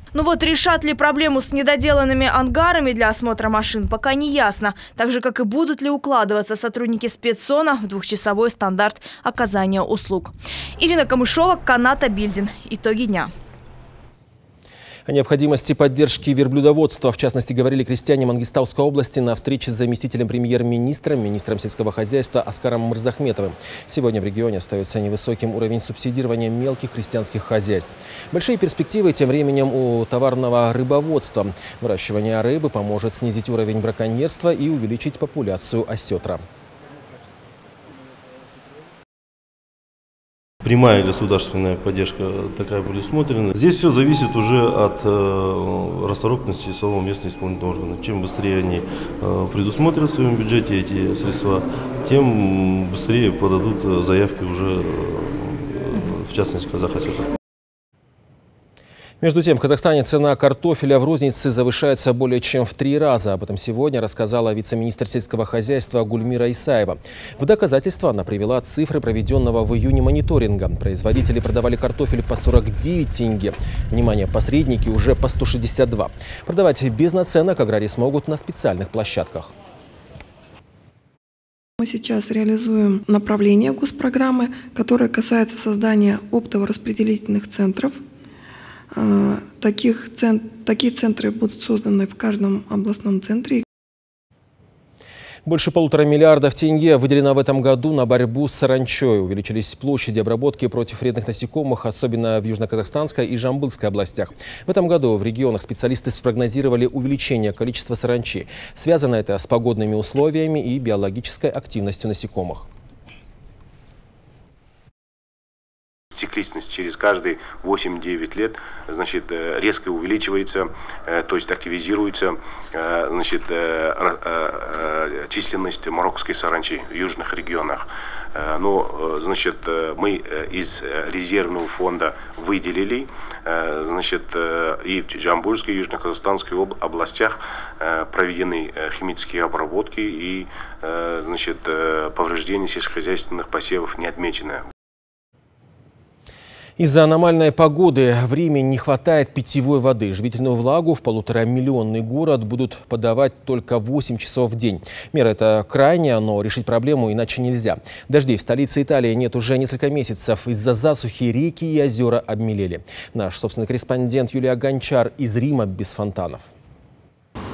но ну вот решат ли проблему с недоделанными ангарами для осмотра машин, пока не ясно. Так же, как и будут ли укладываться сотрудники спецсона в двухчасовой стандарт оказания услуг. Ирина Камышова, Каната Бильдин. Итоги дня. О необходимости поддержки верблюдоводства, в частности, говорили крестьяне Мангистауской области на встрече с заместителем премьер-министра, министром сельского хозяйства Оскаром Мырзахметовым. Сегодня в регионе остается невысоким уровень субсидирования мелких крестьянских хозяйств. Большие перспективы тем временем у товарного рыбоводства. Выращивание рыбы поможет снизить уровень браконьерства и увеличить популяцию осетра. Прямая государственная поддержка такая предусмотрена. Здесь все зависит уже от э, расторопности самого местного исполнительного органа. Чем быстрее они э, предусмотрят в своем бюджете эти средства, тем быстрее подадут заявки уже, э, в частности, казахосетов. Между тем, в Казахстане цена картофеля в рознице завышается более чем в три раза. Об этом сегодня рассказала вице-министр сельского хозяйства Гульмира Исаева. В доказательство она привела цифры проведенного в июне мониторинга. Производители продавали картофель по 49 тенге. Внимание, посредники уже по 162. Продавать без наценок аграрии смогут на специальных площадках. Мы сейчас реализуем направление госпрограммы, которое касается создания оптово-распределительных центров – а, таких, такие центры будут созданы в каждом областном центре. Больше полутора миллиардов тенге выделено в этом году на борьбу с саранчой. Увеличились площади обработки против вредных насекомых, особенно в Южно-Казахстанской и Жамбылской областях. В этом году в регионах специалисты спрогнозировали увеличение количества саранчи. Связано это с погодными условиями и биологической активностью насекомых. Цикличность через каждые 8-9 лет значит, э, резко увеличивается, э, то есть активизируется э, значит, численность мароккской саранчи в южных регионах. Но, значит, мы из резервного фонда выделили, значит, и в Джамбульской, и Южно-Казахстанской областях проведены химические обработки и, значит, повреждения сельскохозяйственных посевов не отмечено. Из-за аномальной погоды в Риме не хватает питьевой воды. Живительную влагу в полуторамиллионный город будут подавать только 8 часов в день. Мера это крайняя, но решить проблему иначе нельзя. Дождей в столице Италии нет уже несколько месяцев. Из-за засухи реки и озера обмелели. Наш собственный корреспондент Юлия Гончар из Рима без фонтанов.